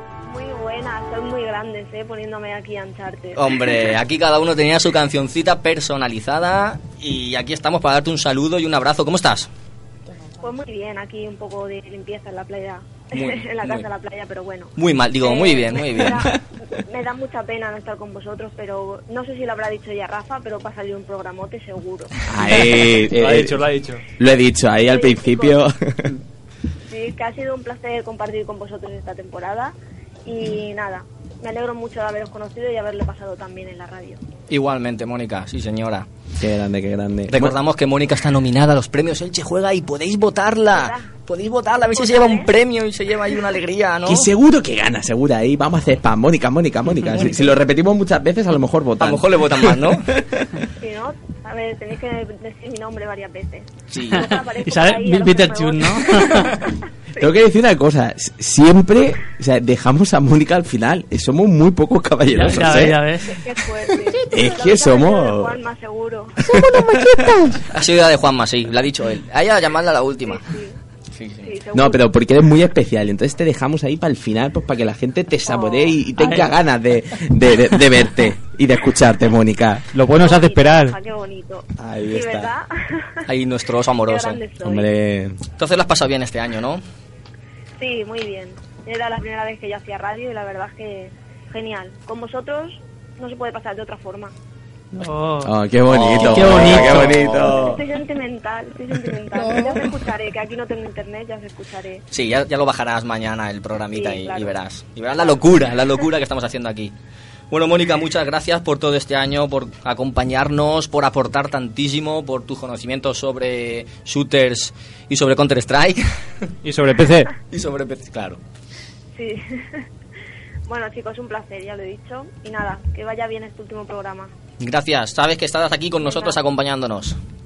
Muy buenas, son muy grandes, ¿eh? Poniéndome aquí a ancharte. Hombre, aquí cada uno tenía su cancioncita personalizada y aquí estamos para darte un saludo y un abrazo. ¿Cómo estás? Pues muy bien, aquí un poco de limpieza en la playa. Muy, en la casa muy. de la playa, pero bueno. Muy mal, digo, Eh, muy bien, muy bien. Me da, me da mucha pena no estar con vosotros, pero no sé si lo habrá dicho ya Rafa, pero va a salir un programote seguro. Ahí, eh, Lo ha eh, dicho, lo ha dicho. lo he dicho ahí al Sí, principio. Sí, que ha sido un placer compartir con vosotros esta temporada y nada, me alegro mucho de haberos conocido y haberlo pasado también en la radio. Igualmente, Mónica, sí señora. Qué grande, qué grande. Recordamos que Mónica está nominada a los premios Elche Juega y podéis votarla. Podéis votarla, a ver si se lleva un premio y se lleva ahí una alegría, ¿no? Que seguro que gana, segura ahí. Vamos a hacer spam. Mónica, Mónica, Mónica. Si, si lo repetimos muchas veces, a lo mejor A votan. lo mejor le votan más, ¿no? Si no, a ver, tenéis que decir mi nombre varias veces. Sí. Luego aparezco Y sale por ahí, a lo Peter mejor me Chun, votan. Tengo que decir una cosa. S- Siempre o sea, dejamos a Mónica al final. Eh, Somos muy pocos Ya, caballerosos, ya ¿eh? ves, ya ves. Qué fuerte. Es Pero que la somos- Juan más seguro. Ha sido la de Juanma, sí, lo ha dicho él. A ella llamarla la última. Sí, sí, seguro. No, pero porque eres muy especial. Entonces te dejamos ahí para el final, pues para que la gente te saboree y, y tenga Ay. ganas de, de- de- de verte y de escucharte, Mónica. Lo bueno se hace Ah, esperar. qué bonito. Ahí Sí, está. ¿verdad? Ahí nuestro oso Qué amoroso. grande soy. Hombre, Entonces lo has pasado bien este año, ¿no? Sí, muy bien. Era la primera vez que yo hacía radio y la verdad es que genial. Con vosotros no se puede pasar de otra forma. Oh. oh, qué bonito. Oh, qué bonito. Qué bonito. Estoy sentimental, estoy sentimental. Ya os escucharé, que aquí no tengo internet, ya os escucharé. Sí, ya, ya lo bajarás mañana el programita Sí, y, claro. y verás. Y verás la locura, la locura que estamos haciendo aquí. Bueno, Mónica, muchas gracias por todo este año, por acompañarnos, por aportar tantísimo, por tus conocimientos sobre shooters y sobre Counter-Strike. Y sobre PC. y sobre PC, claro. Sí. Bueno, chicos, un placer, ya lo he dicho. Y nada, que vaya bien este último programa. Gracias, sabes que estás aquí con nosotros acompañándonos.